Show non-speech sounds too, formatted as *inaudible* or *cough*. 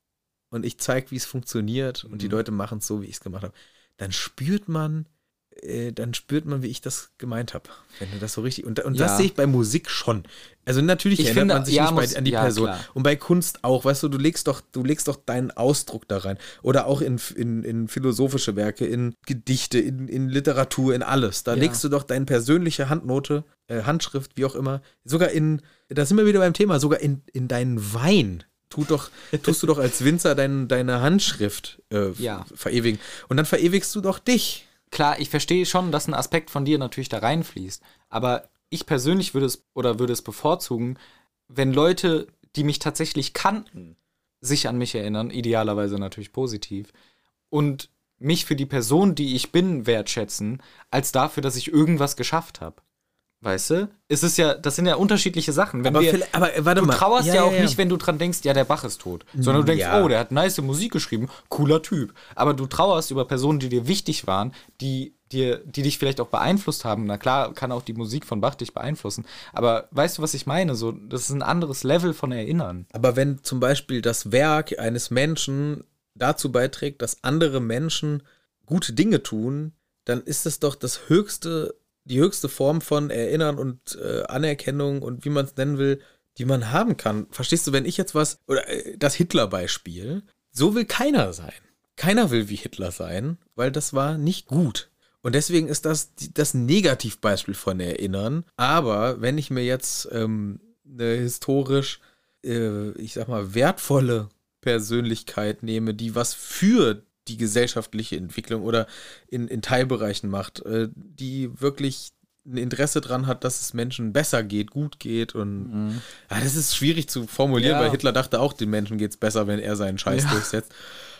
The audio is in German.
und ich zeige, wie es funktioniert Mhm. und die Leute machen es so, wie ich es gemacht habe. Dann spürt man, äh, dann spürt man, wie ich das gemeint habe. Wenn du das so richtig. Und, und das Ja. sehe ich bei Musik schon. Also natürlich Ich erinnert finde, man sich ja, nicht muss- bei, an die ja, Person. klar. Und bei Kunst auch, weißt du, du legst doch, du legst doch deinen Ausdruck da rein. Oder auch in, in, in philosophische Werke, in Gedichte, in, in Literatur, in alles. Da Ja. legst du doch deine persönliche Handnote, äh, Handschrift, wie auch immer. Sogar in, da sind wir wieder beim Thema, sogar in, in deinen Wein. Tut *laughs* doch, tust du doch als Winzer dein, deine Handschrift äh, Ja. verewigen. Und dann verewigst du doch dich. klar, ich verstehe schon, dass ein Aspekt von dir natürlich da reinfließt. Aber ich persönlich würde es oder würde es bevorzugen, wenn Leute, die mich tatsächlich kannten, sich an mich erinnern, idealerweise natürlich positiv, und mich für die Person, die ich bin, wertschätzen, als dafür, dass ich irgendwas geschafft habe. Weißt du? Es ist ja, das sind ja unterschiedliche Sachen. Wenn Aber, wir, vielleicht- aber äh, warte Du mal. trauerst ja, auch nicht, wenn du dran denkst, ja, der Bach ist tot. Sondern du denkst, Ja. oh, der hat nice Musik geschrieben, cooler Typ. Aber du trauerst über Personen, die dir wichtig waren, die dir, die dich vielleicht auch beeinflusst haben. Na klar, kann auch die Musik von Bach dich beeinflussen. Aber weißt du, was ich meine? So, das ist ein anderes Level von Erinnern. Aber wenn zum Beispiel das Werk eines Menschen dazu beiträgt, dass andere Menschen gute Dinge tun, dann ist es doch das höchste, die höchste Form von Erinnern und äh, Anerkennung und wie man es nennen will, die man haben kann. Verstehst du, wenn ich jetzt was, oder äh, das Hitler-Beispiel, so will keiner sein. Keiner will wie Hitler sein, weil das war nicht gut. Und deswegen ist das die- das Negativbeispiel von Erinnern. Aber wenn ich mir jetzt ähm, eine historisch äh, ich sag mal, wertvolle Persönlichkeit nehme, die was für die gesellschaftliche Entwicklung oder in, in Teilbereichen macht, äh, die wirklich ein Interesse dran hat, dass es Menschen besser geht, gut geht und ah, das ist schwierig zu formulieren, Ja. weil Hitler dachte auch, den Menschen geht es besser, wenn er seinen Scheiß durchsetzt.